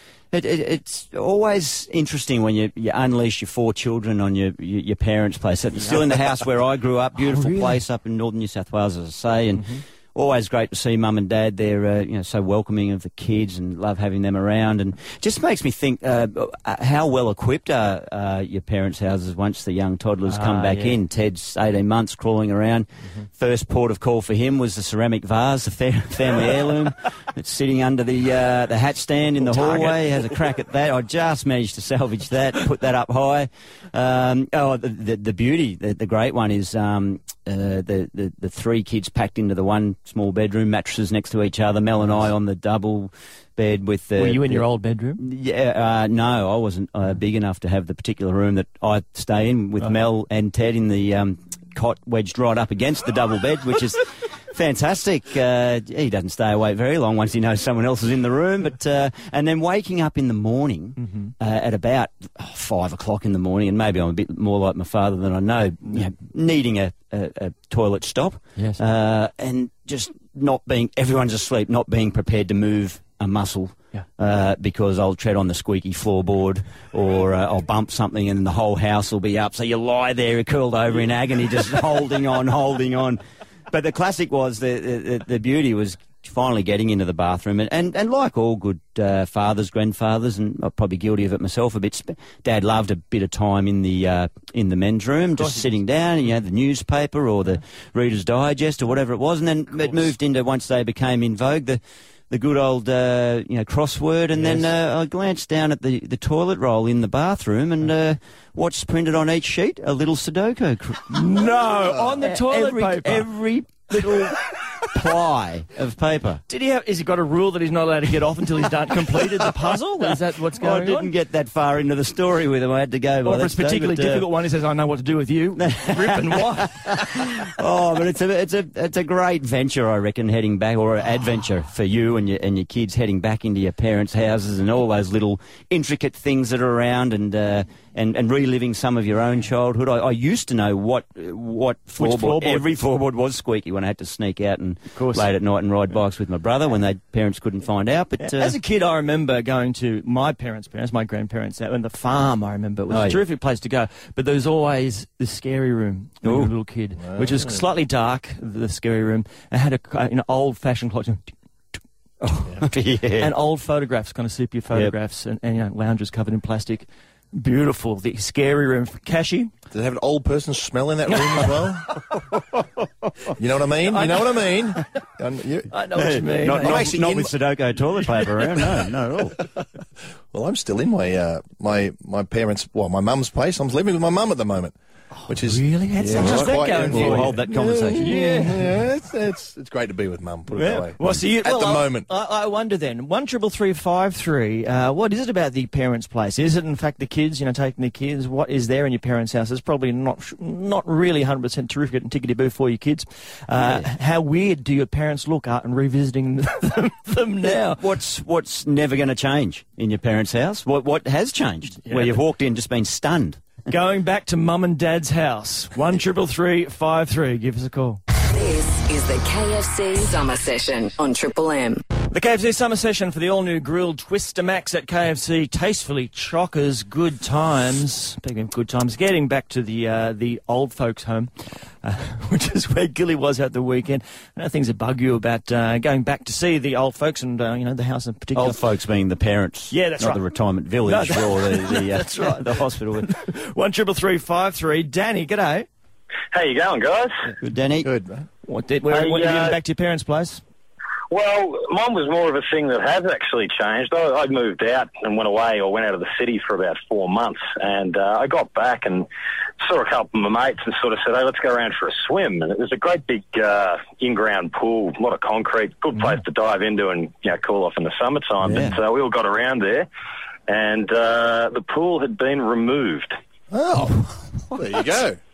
it, it, it's always interesting when you, you unleash your four children on your your, your parents' place. It's still in the house where I grew up, oh, beautiful Oh, really? Place up in northern New South Wales, as I say, and. Mm-hmm. Always great to see mum and dad. They're uh, you know so welcoming of the kids and love having them around, and just makes me think uh, uh, how well equipped are uh, your parents' houses once the young toddlers come Ah, back yeah. in. Ted's eighteen months crawling around. First port of call for him was the ceramic vase, the family heirloom. It's sitting under the uh, the hat stand in the Target. hallway. Has a crack at that. I just managed to salvage that, put that up high. Um, oh, the, the, the beauty, the, the great one is um, uh, the, the the three kids packed into the one small bedroom, mattresses next to each other. Mel and I on the double bed with the. Were you in the- your old bedroom? yeah, uh, no, I wasn't uh, big enough to have the particular room that I stay in with Mel and Ted in the um, cot wedged right up against the double bed, which is fantastic. Uh, he doesn't stay awake very long once he knows someone else is in the room. But uh, and then waking up in the morning uh, at about oh, five o'clock in the morning, and maybe I'm a bit more like my father than I know, you know needing a, a, a toilet stop, Yes. uh, and just not being everyone's asleep, not being prepared to move a muscle Yeah. uh, because I'll tread on the squeaky floorboard or uh, I'll bump something and the whole house will be up. So you lie there curled over in agony, just holding on, holding on. But the classic was the, the, the beauty was finally getting into the bathroom and, and, and like all good uh, fathers, grandfathers, and I'm probably guilty of it myself a bit. Dad loved a bit of time in the uh, in the men's room, just sitting down, and you know the newspaper or the Reader's Digest or whatever it was, and then it moved into once they became in vogue the the good old uh, you know crossword, and then uh, I glanced down at the, the toilet roll in the bathroom, and uh, what's printed on each sheet? A little Sudoku. No, on the toilet every, paper. Every little ply of paper. Did he have? Is he got a rule that he's not allowed to get off until he's done completed the puzzle? Is that what's going on? Well, I didn't on? get that far into the story with him. I had to go or if it's a particularly but, uh, difficult one, he says, "I know what to do with you." Rip and what? Oh, but it's a it's a it's a great venture, I reckon, heading back or an adventure for you and your and your kids heading back into your parents' houses and all those little intricate things that are around and uh, and and reliving some of your own childhood. I, I used to know what what floorboard, floorboard? every floorboard was squeaky when I had to sneak out and late at night and ride bikes with my brother when their parents couldn't find out. But uh, As a kid, I remember going to my parents' parents, my grandparents, and the farm. I remember it was Oh, a yeah. terrific place to go. But there was always the scary room when you were a little kid, which was slightly dark. The scary room and had a you know, old-fashioned clock. yeah. and old photographs, kind of sepia photographs, and, and you know, lounges covered in plastic. Beautiful. The scary room. For cashy, Does it have an old person smell in that room as well? you know what I mean? You know what I mean? I know what you mean. not, not, not with Sudoku toilet paper around. No, no at all. well, I'm still in my uh, my my parents' well, my mum's place. I'm living with my mum at the moment, which is really? How's- Yeah, how's it's that going for We'll hold that conversation. Yeah, yeah, it's, it's it's great to be with mum. Put it that way. Well, so you, at well, the I- moment. I, I wonder then. One triple three five three. Uh, what is it about the parents' place? Is it in fact the kids? You know, taking the kids. What is there in your parents' house? It's probably not not really hundred percent terrific and tickety boo for your kids. Uh, How weird do your parents look at and revisiting them, them now? What's what's never going to change in your parents' house? What what has changed? Where you've walked in, just been stunned. Going back to mum and dad's house. One triple three five three. Give us a call. This is the KFC Summer Session on Triple M. The KFC summer session for the all-new grilled Twister Max at KFC. Tastefully chockers, good times. Speaking of good times, getting back to the uh, the old folks' home, uh, which is where Gilly was at the weekend. I know things that bug you about uh, going back to see the old folks and uh, you know the house in particular. Old folks being the parents, Yeah, that's not right. the retirement village No, or the, the, uh, that's right. the hospital. One triple three five three. Danny, g'day. How you going, guys? Good, Danny. Good. man. What did? Where, Hey, when have you uh, been back to your parents' place? Well, mine was more of a thing that has actually changed. I, I'd moved out and went away or went out of the city for about four months. And uh, I got back and saw a couple of my mates and sort of said, hey, let's go around for a swim. And it was a great big uh, in-ground pool, a lot of concrete, good place to dive into and you know, cool off in the summertime. Yeah. But uh, we all got around there. And uh, the pool had been removed. Oh, there you go.